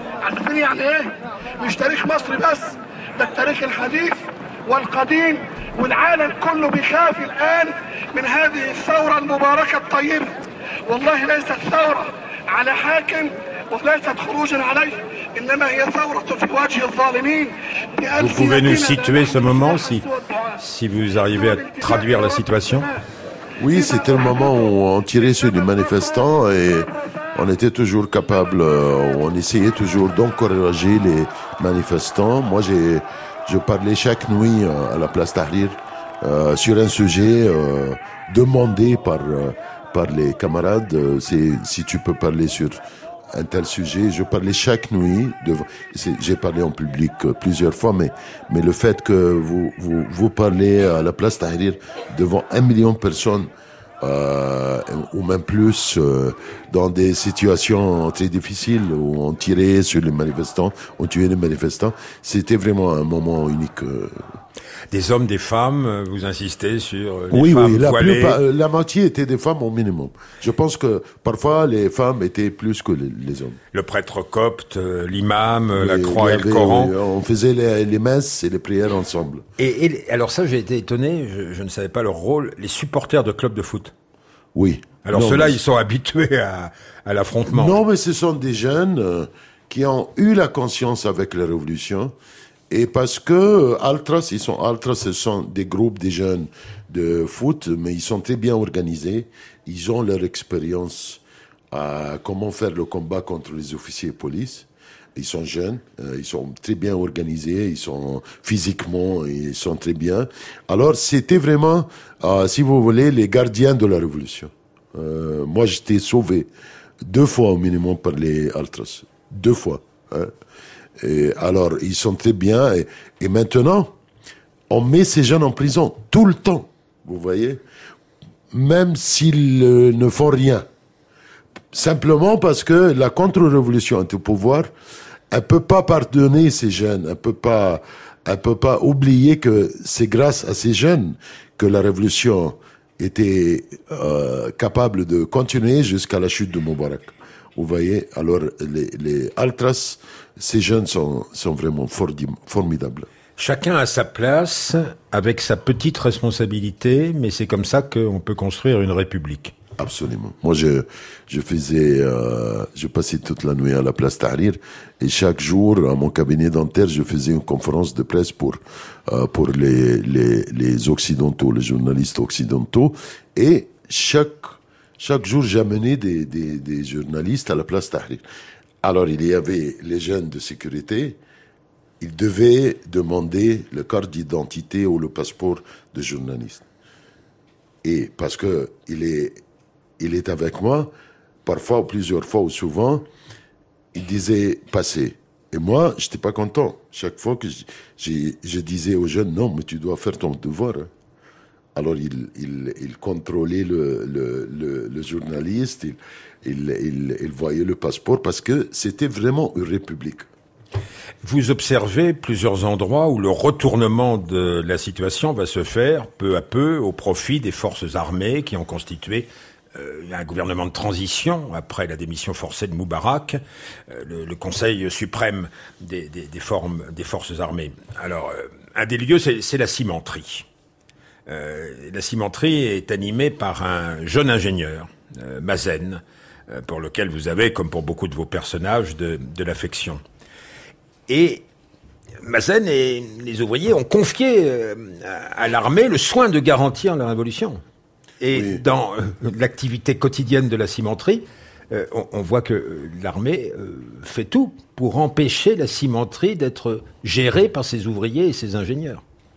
عارفين يعني إيه؟ مش تاريخ مصر بس ده التاريخ الحديث والقديم والعالم كله بيخاف الآن من هذه الثورة المباركة الطيبة والله ليست ثورة على حاكم وليست خروجا عليه Vous pouvez nous situer ce moment si, si vous arrivez à traduire la situation. Oui, c'était le moment où on tirait sur les manifestants et on était toujours capable, euh, on essayait toujours d'encourager les manifestants. Moi, j'ai, je parlais chaque nuit euh, à la place Tahrir euh, sur un sujet demandé par par les camarades. C'est si tu peux parler sur un tel sujet. Je parlais chaque nuit. J'ai parlé en public plusieurs fois, mais mais le fait que vous vous vous parlez à la place Tahrir devant un million de personnes euh, ou même plus euh, dans des situations très difficiles où on tirait sur les manifestants, on tuait les manifestants. C'était vraiment un moment unique. Euh. Des hommes, des femmes, vous insistez sur les oui, femmes oui, la, voilées. la moitié étaient des femmes au minimum. Je pense que parfois les femmes étaient plus que les, hommes. Le prêtre copte, l'imam, la croix et le Coran. On faisait les, les, messes et les prières ensemble. Et, et alors ça, j'ai été étonné, je, je ne savais pas leur rôle, les supporters de clubs de foot. Oui. Alors ceux-là, ils sont habitués à, à l'affrontement. Non, mais ce sont des jeunes euh, qui ont eu la conscience avec la révolution. Et parce que euh, Altras, ils sont Altras, ce sont des groupes des jeunes de foot, mais ils sont très bien organisés. Ils ont leur expérience à comment faire le combat contre les officiers de police. Ils sont jeunes, euh, ils sont très bien organisés, ils sont physiquement, ils sont très bien. Alors c'était vraiment, euh, si vous voulez, les gardiens de la révolution. Euh, moi, j'étais sauvé deux fois au minimum par les Altras, deux fois. Hein. Et alors, ils sont très bien. Et, maintenant, on met ces jeunes en prison tout le temps. Vous voyez, même s'ils ne font rien simplement parce que la contre-révolution est au pouvoir, elle peut pas pardonner ces jeunes, elle peut pas, elle peut pas oublier que c'est grâce à ces jeunes que la révolution était euh, capable de continuer jusqu'à la chute de Moubarak. Vous voyez, alors les, les Altras, ces jeunes sont, sont vraiment formidables. Chacun a sa place, avec sa petite responsabilité, mais c'est comme ça qu'on peut construire une république. Absolument. Moi, je, je faisais, euh, je passais toute la nuit à la place Tahrir et chaque jour, à mon cabinet dentaire, je faisais une conférence de presse pour, euh, pour les, les, les occidentaux, les journalistes occidentaux. Et chaque, chaque jour, j'amenais des, des, des journalistes à la place Tahrir. Alors, il y avait les jeunes de sécurité, ils devaient demander le carte d'identité ou le passeport de journaliste. Et parce que il est il est avec moi, parfois, plusieurs fois ou souvent, il disait passez. Et moi, je n'étais pas content. Chaque fois que je, disais aux jeunes, non, mais tu dois faire ton devoir. Hein. Alors il, contrôlait le, journaliste, il, voyait le passeport parce que c'était vraiment une république. Vous observez plusieurs endroits où le retournement de la situation va se faire peu à peu au profit des forces armées qui ont constitué euh, un gouvernement de transition après la démission forcée de Moubarak, euh, le, Conseil suprême des forces armées. Alors, euh, un des lieux, c'est la cimenterie. La cimenterie est animée par un jeune ingénieur, Mazen, pour lequel vous avez, comme pour beaucoup de vos personnages, de, l'affection. Et Mazen et les ouvriers ont confié à l'armée le soin de garantir la révolution. Et dans euh, l'activité quotidienne de la cimenterie, euh, on, voit que euh, l'armée fait tout pour empêcher la cimenterie d'être gérée par ses ouvriers et ses ingénieurs.